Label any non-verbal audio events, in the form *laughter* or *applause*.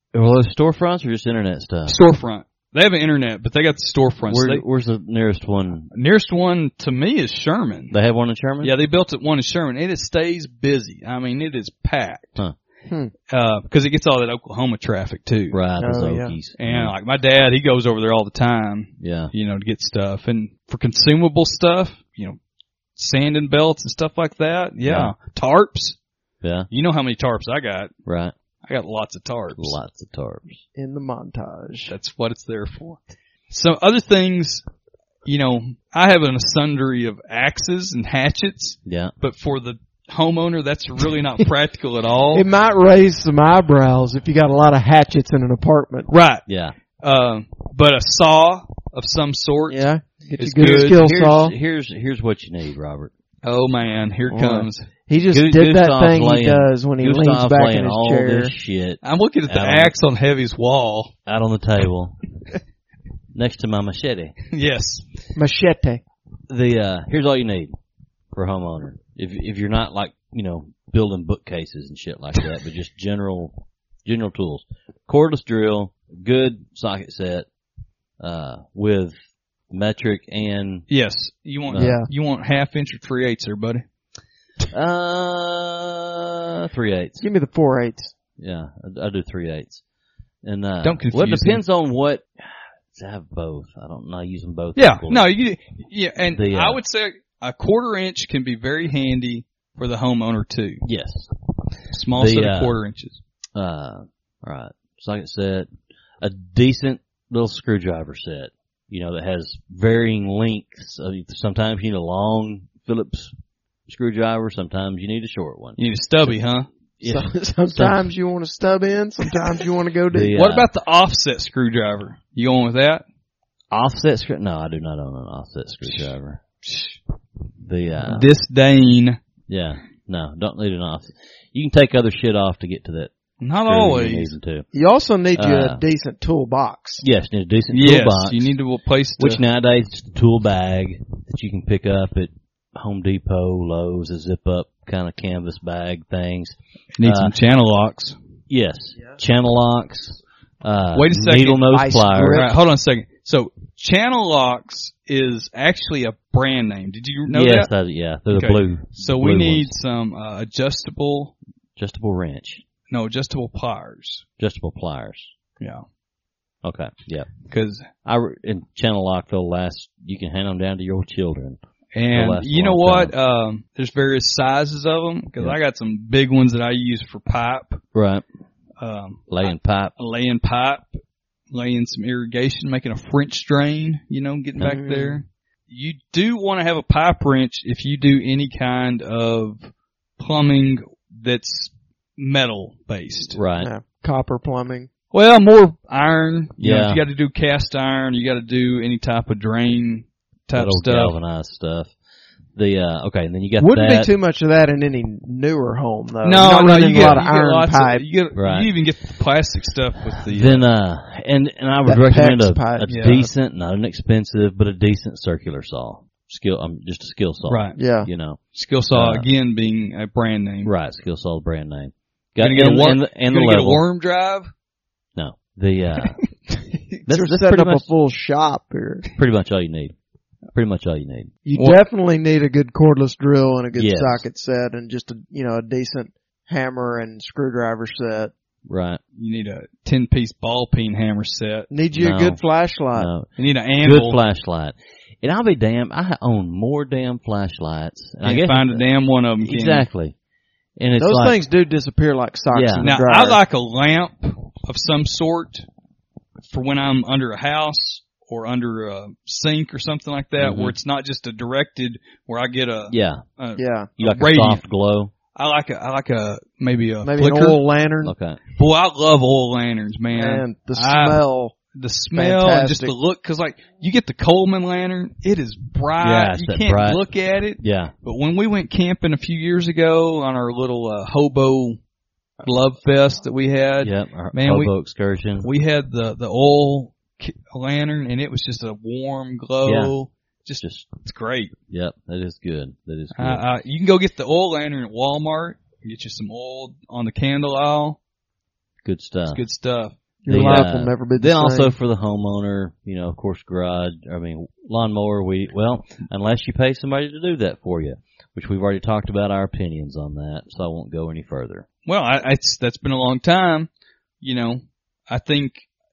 are those storefronts or just internet stuff? Storefront. They have an internet, but they got the storefront. Where, where's the nearest one? nearest one to me is Sherman. They have one in Sherman? Yeah, they built it one in Sherman, and it stays busy. I mean, it is packed. Huh. Hmm. because it gets all that Oklahoma traffic too. Right, those Oh, yeah. Okies. And like my dad, he goes over there all the time, yeah. you know, to get stuff and for consumable stuff, you know, sand and belts and stuff like that. Yeah. Tarps. Yeah. You know how many tarps I got? Right. I got lots of tarps. Lots of tarps. in the montage. That's what it's there for. Some other things, you know, I have an sundry of axes and hatchets, Yeah. but for the homeowner, that's *laughs* really not practical at all. It might raise some eyebrows if you got a lot of hatchets in an apartment. Right. Yeah. Um, but a saw of some sort. Yeah, get It's your good, good. skill saw. Here's, here's, here's what you need, Robert. Oh man, here it All comes. He just Gu- did that Gustav's thing laying- he does when he leans Gustav back laying in his all chair. this shit I'm looking at the Adam. axe on Heavy's wall. *laughs* out on the *laughs* table next to my machete. yes. Machete. the uh here's all you need for a homeowner. If if you're not like, you know, building bookcases and shit like that, but just general general tools. Cordless drill, good socket set, uh with metric and Yes. You want Yeah. you want half inch or three eighths there, buddy. uh three eighths. Give me the four eights. Yeah, I, I do three eighths. And uh Don't confuse well, me. it depends on what *sighs* I have both. I don't know, I use them both. Yeah. equally. No, you yeah, and The, uh, I would say a quarter inch can be very handy for the homeowner too. Yes. Small The, set of uh, quarter inches. Uh, alright. Socket set. A decent little screwdriver set. You know, that has varying lengths. I mean, Sometimes you need a long Phillips screwdriver. Sometimes you need a short one. You need a stubby, huh? Yeah. So- sometimes you want to stub in. Sometimes you want to go *laughs* deep. The, What uh, about the offset screwdriver? You going with that? offset screw? No, I do not own an offset screwdriver. The, uh, Disdain. yeah. No, don't need an offset. You can take other shit off to get to that. Not screw if you always. Need them to. You also need you a Uh, decent toolbox. Yes, you need a decent Yes, toolbox. you need to place to, Which nowadays is a tool bag that you can pick up at Home Depot, Lowe's, a zip up kind of canvas bag things. need uh, some channel locks. Yes. Channel locks. Uh, Wait a second. Needle nose Ice pliers. All grip. right, hold on a second. So channel locks is actually a brand name. Did you know yes, that? that- yeah. They're Okay. the blue. So we blue need ones. some uh, adjustable, adjustable wrench, no adjustable pliers. adjustable pliers. Yeah, Okay. Yeah. because I re- and channel lock they'll last. You can hand them down to your children. and last a you know long what? Um, there's various sizes of them. Because Yeah. I got some big ones that I use for pipe, Right. um, Laying pipe. laying pipe, laying some irrigation, making a French drain, you know, getting back Mm-hmm. Mhm. there. You do want to have a pipe wrench if you do any kind of plumbing that's metal based. Right. Yeah. Copper plumbing. Well, more iron. You know, Yeah. if you got to do cast iron, you got to do any type of drain type That old stuff. galvanized stuff. The uh, okay, and then you got Wouldn't that. be too much of that in any newer home though. No, You're no, not you running get a lot of you get iron lots pipe. you get Right. you even get the plastic stuff with the then uh, and and I would That recommend PEX a, pipe, a yeah. decent, not an expensive, but a decent circular saw. Skill, I'm just a skill saw. right *laughs* yeah. You know, skill saw Uh, again being a brand name. right? Skill saw, brand name. Gonna get a and, worm- and, the- and You the gonna get a level. worm drive. No, the uh, *laughs* that's, You're that's setting pretty up much a full shop here. pretty much all you need. Pretty much all you need. You Well- definitely need a good cordless drill and a good Yes. socket set and just a you know a decent hammer and screwdriver set. Right. You need a ten piece ball peen hammer set. Need you No. a good flashlight. No, You need an good anvil. flashlight. And I'll be damned, I own more damn flashlights. And I Can't guess find a damn one of them. exactly. And it's Those like, things do disappear like socks Yeah. in the Now dryer. I like a lamp of some sort for when I'm under a house or under a sink or something like that, Mhm. where it's not just a directed where I get a. yeah, a yeah, you like a Radiant. soft glow. I like a I like a maybe a maybe flicker. an oil lantern. Okay. Boy, I love oil lanterns, man. Man, the I- smell. The smell and just Fantastic. the look, because like you get the Coleman lantern, it is Yeah, bright. it's you that can't bright- look at it. Yeah. But when we went camping a few years ago on our little uh, hobo love fest that we had, Yep. Our Man, we- hobo excursion. we had the the oil ki- lantern and it was just a warm glow. Yeah. Just, Just- it's great. yep. That is good. That is good. Uh, uh, you can go get the oil lantern at Walmart. Get you some oil on the candle aisle. good stuff. It's good stuff. Your the, life uh, will never be the Then also same. for the homeowner, you know, of course, garage. I mean, lawnmower. We well, unless you pay somebody to do that for you, which we've already talked about our opinions on that, so I won't go any further. Well, I, I- it's that's been a long time. You know, I think